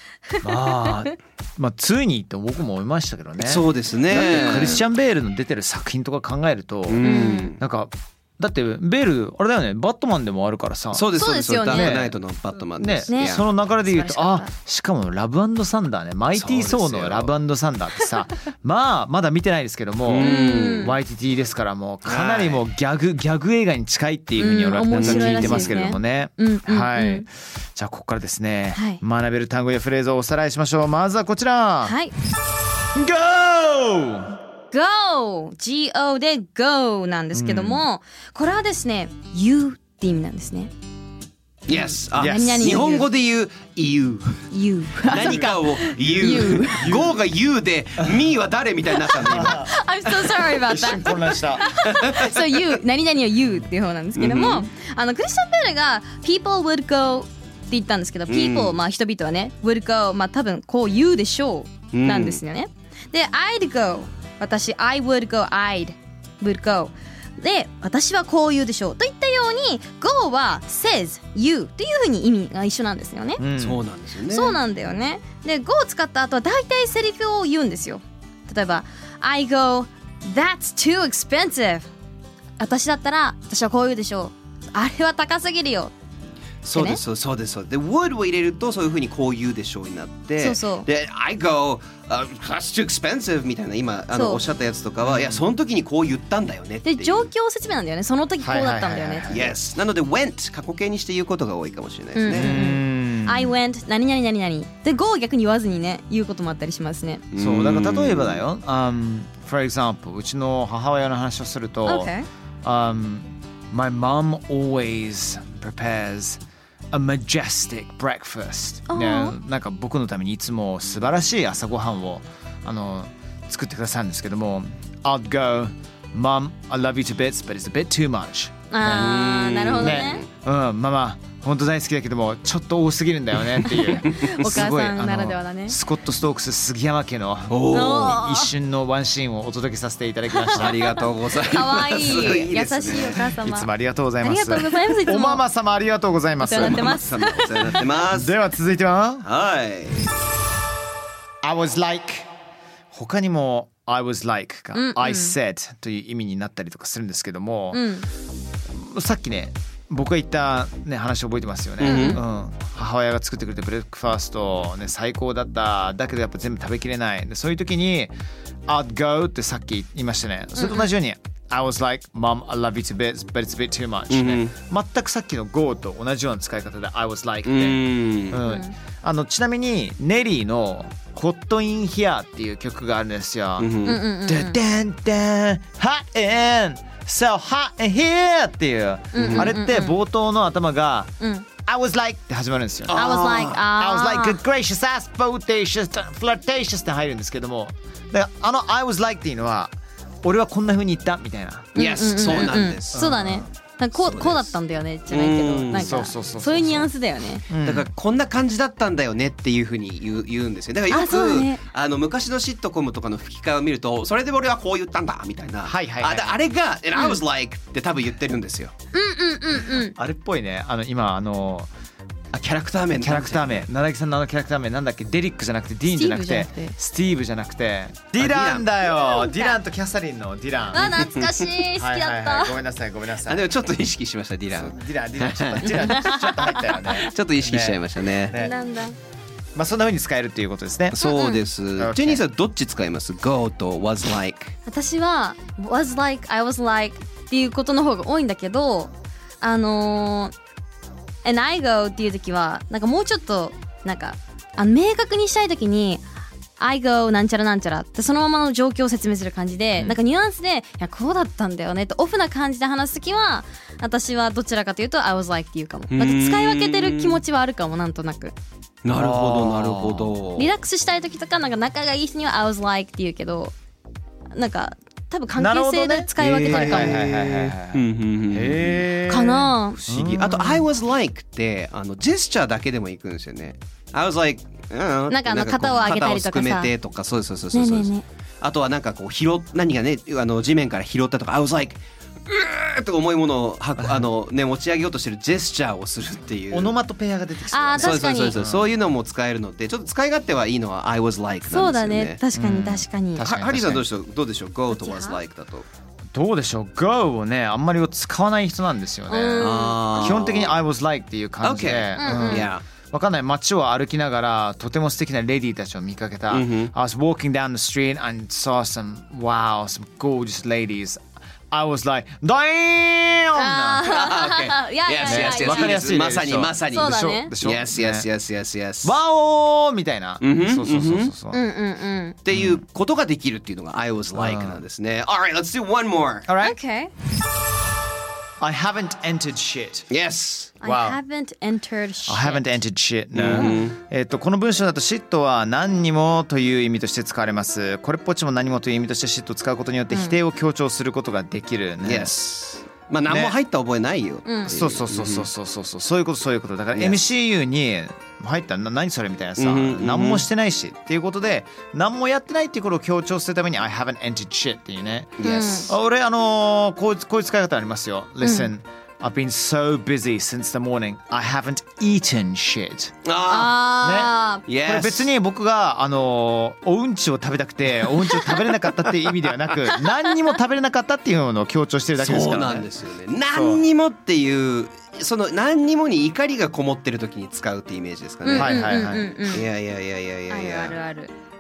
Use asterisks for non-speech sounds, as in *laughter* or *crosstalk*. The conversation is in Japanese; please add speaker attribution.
Speaker 1: まあ、まあ、ついにと僕も思いましたけどね。
Speaker 2: そうです
Speaker 1: だって
Speaker 2: ね。
Speaker 1: クリスチャン・ベールの出てる作品とか考えると、
Speaker 2: うん。
Speaker 1: なんかだってベールあれだよねバットマンでもあるからさ
Speaker 2: そうです
Speaker 3: そうですよね
Speaker 2: ダークナイトのバットマンで
Speaker 1: ね
Speaker 2: す。いや
Speaker 1: その流れで言うと
Speaker 3: 素晴らし
Speaker 1: あ
Speaker 3: かった
Speaker 1: しかも「ラブサンダーね」マイティー・ソー
Speaker 2: そうです
Speaker 1: の「
Speaker 2: よ
Speaker 1: ラブサンダー」ってさまあまだ見てないですけども。
Speaker 2: うん
Speaker 1: ワイティティですからもうかなりもうギャグギャグ映画に近いっていうふうに
Speaker 3: うん
Speaker 1: 俺はなんか
Speaker 3: 面白い
Speaker 1: 聞
Speaker 3: らし
Speaker 1: い
Speaker 3: い
Speaker 1: て
Speaker 3: ですね
Speaker 1: ますけれどもね。
Speaker 3: うんうんうん
Speaker 1: はい。じゃあここからですね
Speaker 3: はい。
Speaker 1: 学べる単語やフレーズをおさらいしましょう。まずはこちら。
Speaker 3: はい
Speaker 1: Go!
Speaker 3: go go で go なんですけども、これはですね you って意味なんですね
Speaker 2: Yes あ
Speaker 1: Yes
Speaker 3: 何々
Speaker 2: 日本語で言う you
Speaker 3: you
Speaker 2: 何かを *laughs* you go が you で me は誰みたいになったん
Speaker 3: *laughs*
Speaker 2: で
Speaker 3: I'm so sorry about
Speaker 1: 一
Speaker 3: that *laughs*
Speaker 1: 瞬混乱した。
Speaker 3: そう you 何々を you っていう方なんですけども、あのクリスチャン・ベールが people would go って言ったんですけど、people まあ人々はね would go まあ多分こう言うでしょう
Speaker 2: うん
Speaker 3: なんですよね、で I'd go 私 I would go I'd would go で私はこう言うでしょうといったように go は says you というふうに意味が一緒なんですよね、
Speaker 1: う
Speaker 2: 今
Speaker 1: ん
Speaker 2: そうなんですよね
Speaker 3: そうなんだよね。で、go を使った後は大体セリフを言うんですよ。例えば、I go, that's too expensive. 私だったら、私はこう言うでしょう。あれは高すぎるよ。
Speaker 2: そうですそうですそうですそうですで would を入れるとそういうふうにこう言うでしょうになって
Speaker 3: そうそう
Speaker 2: で I go、uh, that's too expensive みたいな今
Speaker 3: そ
Speaker 2: あ
Speaker 3: う
Speaker 2: のおっしゃったやつとかはいやその時にこう言ったんだよねってい
Speaker 3: で
Speaker 2: う
Speaker 3: 状況説明なんだよねその時こうだったんだよ
Speaker 1: はいはいはい
Speaker 3: ね
Speaker 1: は
Speaker 2: Yes なので went 過去形にして言うことが多いかもしれないで
Speaker 3: う
Speaker 2: す
Speaker 3: んうん
Speaker 2: ね、
Speaker 3: I went 何々何々で go を逆に言わずにね言うこともあったりしますね
Speaker 1: そうだから例えばだよ、um, For example うちの母親の話をすると、
Speaker 3: Okay
Speaker 1: um, My mom always prepares a majestic breakfast、
Speaker 3: あ
Speaker 1: ね、なんか僕のためにいつも素晴らしい朝ごはんをあの作ってくださるんですけども I'll go Mom I love you to bits but it's a bit too much
Speaker 3: あーなるほどね
Speaker 1: うん、ママ本当大好きだけどもちょっと多すぎるんだよねっていう
Speaker 3: *laughs* お母さん
Speaker 1: すごいあの
Speaker 3: ならではだね
Speaker 1: スコット・ストークス杉山家の
Speaker 2: おー
Speaker 1: 一瞬のワンシーンをお届けさせていただきま
Speaker 3: *laughs*
Speaker 1: した
Speaker 2: ありがとうございます
Speaker 3: かわいい
Speaker 2: い
Speaker 3: 優
Speaker 2: いで
Speaker 3: しい
Speaker 2: すね
Speaker 3: お母
Speaker 1: い
Speaker 3: 様
Speaker 1: つもありがとうござい
Speaker 3: あ
Speaker 1: ま
Speaker 3: りが
Speaker 1: す
Speaker 3: とうございますいつも
Speaker 1: おママ様ありがとうございます
Speaker 3: お世話になってます
Speaker 2: さんもお世話になってます
Speaker 3: *laughs*
Speaker 1: では続いては
Speaker 2: はい
Speaker 1: I was like 他にも I was like が、
Speaker 3: んうん
Speaker 1: I said という意味になったりとかするんですけども、
Speaker 3: うん
Speaker 1: さっきね僕が言った、ね、話覚えてますよね、うん母親が作ってくれたブレックファースト、ね、最高だっただけどやっぱ全部食べきれないでそういう時に「I'd go」ってさっき言いましたねそれと同じように「I was like mom I love you to bits but it's a bit too much ね」全くさっきの「go」と同じような使い方で「I was like」
Speaker 2: う
Speaker 1: って。
Speaker 2: ん
Speaker 1: うんあのちなみにネリーの「ホットインヒアっていう曲があるんですよ。
Speaker 3: うんうんうん
Speaker 1: ででんでん Hot in So hot in here っていう、あれって冒頭の頭が、I was like って始まるんですよ。
Speaker 3: I was like
Speaker 1: I was
Speaker 3: あ
Speaker 1: like good gracious ass bodacious flirtatious って入るんですけどもであの I was like っていうのは俺はこんな風に言ったみたいな。
Speaker 2: Yes そうなんです
Speaker 3: そうだねなんかこうこうだったんだよねじゃないけど
Speaker 2: うん
Speaker 3: なん
Speaker 1: そう
Speaker 3: か
Speaker 1: そうそうそう
Speaker 3: そういうニュアンスだよね
Speaker 2: だからこんな感じだったんだよねっていうふうに言う言うんですよだからよ
Speaker 3: あそうだ
Speaker 2: くあ、
Speaker 3: ね
Speaker 2: の昔のシットコムとかの吹き替えを見るとそれで俺はこう言ったんだみたいな、
Speaker 1: はいはいは
Speaker 2: あ
Speaker 1: い
Speaker 2: であれが「and I was like」って多分言ってるんですよ。
Speaker 1: あれっぽいねあの今あの
Speaker 2: あキャラクター名
Speaker 1: キャラクター名、奈良木さんのあのキャラクター名なんだっけ、デリックじゃなくて、ディーンじゃなくて、スティーブじゃなくて、ディランだよ、ディランとキャサリンのディラン。
Speaker 3: あ懐かしい好き
Speaker 1: はいは
Speaker 3: だ
Speaker 1: い
Speaker 3: っ
Speaker 1: はいご
Speaker 3: た
Speaker 1: めんなさい、ごめんなさ
Speaker 2: あ
Speaker 1: い。
Speaker 2: で
Speaker 1: デ
Speaker 2: もちょっと意識しましたディラン。
Speaker 1: ィラン、ディラン、ちょっと、ディラン、ちょっと入ったよ
Speaker 2: *laughs*
Speaker 1: ね。
Speaker 2: ちょっと意識しちゃいましたね。
Speaker 1: ね
Speaker 3: なんだ
Speaker 1: まあ、そんな風に使えるっていうことですね。
Speaker 2: そうです。
Speaker 1: ん
Speaker 2: ジェニーさんどっち使います ?Go と was like。
Speaker 3: 私は was like I was like っていうことの方が多いんだけどあのー and I go っていう時はなんかもうちょっとなんかあ明確にしたい時に I go なんちゃらなんちゃらってそのままの状況を説明する感じで、なんかニュアンスでいやこうだったんだよねってオフな感じで話す時は私はどちらかというと I was like っていうかもなんか使い分けてる気持ちはあるかもなんとなく
Speaker 2: なるほど
Speaker 1: あ
Speaker 2: な
Speaker 1: ー
Speaker 2: るほど
Speaker 3: リ。ラックスしたい時とかなんか仲がいい人には I was like って言うけどなんか多分関
Speaker 1: なるほ
Speaker 3: 係
Speaker 1: ど
Speaker 3: 性
Speaker 1: ね
Speaker 3: で使い分けてるかも、
Speaker 1: はいはいはいはい
Speaker 2: うん
Speaker 1: は
Speaker 2: うんう
Speaker 1: い。
Speaker 2: ん
Speaker 1: へー
Speaker 3: か。な
Speaker 2: 不思議。あと I was like ってあのジェスチャーだけでもいくんですよね。I was like うん
Speaker 3: なんかあの
Speaker 2: こう
Speaker 3: 肩を上げたりとかさ
Speaker 2: 肩をすくめてとかそうそうそうそ
Speaker 3: ね
Speaker 2: う
Speaker 3: え
Speaker 2: そ
Speaker 3: ね
Speaker 2: う
Speaker 3: え
Speaker 2: です。
Speaker 3: ね
Speaker 2: あとはなんかこう拾っ何がねあの地面から拾ったとか I was like うーっと重いものをはこあのね持ち上げようとしてるジェスチャーをするっていう。
Speaker 1: オノマトペアが出てきそうだ
Speaker 3: あ
Speaker 1: ね。
Speaker 3: ー
Speaker 2: そう
Speaker 3: 確か
Speaker 2: そう
Speaker 3: に
Speaker 2: そうそうそういうのも使えるのでちょっと使い勝手はいいのは I was like
Speaker 3: そ
Speaker 2: なん
Speaker 3: う
Speaker 2: ですよ
Speaker 3: だ
Speaker 2: ね
Speaker 3: ね。確かに確かに、
Speaker 1: 確
Speaker 2: は
Speaker 1: かに
Speaker 2: ハリーさんどうでしょうどうでしょう Go to was like だと。
Speaker 1: どうでしょう、go をね、あんまり使わない人なんですよ
Speaker 3: うん
Speaker 1: ね。
Speaker 2: あー
Speaker 1: 基本的に I was like っていう感じで。
Speaker 2: Okay
Speaker 1: うん
Speaker 2: Yeah.
Speaker 1: わかんない街を歩きながらとても素敵なレディーたちを見かけた。
Speaker 2: Mhm.
Speaker 1: I was walking down the street and saw some wow, some gorgeous ladies. I was like, damn!
Speaker 2: あ
Speaker 3: *laughs* いやい
Speaker 2: OK
Speaker 3: や
Speaker 2: Yes,
Speaker 3: いや
Speaker 2: yes, yes.
Speaker 1: わかりやすい例
Speaker 2: ま
Speaker 1: でしょ
Speaker 2: さにまさに。
Speaker 3: そうだね
Speaker 1: でしょ
Speaker 2: Yes, yes,
Speaker 1: ね
Speaker 2: yes, yes, yes.
Speaker 1: わおーみたいな。
Speaker 2: Mhm,
Speaker 1: そうそうそうそう。う
Speaker 3: うんうんうん
Speaker 2: っていうことができるっていうのが I was like なんですね。Alright, let's do one more.
Speaker 1: Alright?
Speaker 3: OK
Speaker 1: I haven't entered shit.
Speaker 2: Yes.
Speaker 3: I haven't entered shit
Speaker 1: I haven't entered shit. No. えっと、この文章だと shit は何にもという意味として使われます。これっぽっちも何もという意味として shit を使うことによって否定を強調することができるね。
Speaker 2: Yes. まあ何も入った覚えないよ。
Speaker 1: そうそうそうそうそうそうそうそういうことそういうことだから MCU に入ったな何それみたいなさ何もしてないしっていうことで何もやってないっていうことを強調するために I haven't entered shit っていうね
Speaker 2: Yes.
Speaker 1: あ俺あのーこうこういう使い方ありますよ Listen I've been so busy since the morning I haven't eaten shit
Speaker 3: あ
Speaker 2: あー Yes.
Speaker 1: これ別に僕があのーおうんちを食べたくておうんちを食べれなかったっていう意味ではな *laughs* く何にも食べれなかったっていうのを強調してるだけです
Speaker 2: そ
Speaker 1: か
Speaker 2: うな
Speaker 1: ら
Speaker 2: んで
Speaker 1: ね
Speaker 2: すよね。何にもっていうその何にもに怒りがこもってる時に使うってイメージですか
Speaker 3: うんうん
Speaker 2: ね。
Speaker 1: はいはいはい
Speaker 3: うんうん
Speaker 2: いやいやいやいやい
Speaker 3: あ
Speaker 2: やい
Speaker 3: る
Speaker 2: や。
Speaker 3: あるある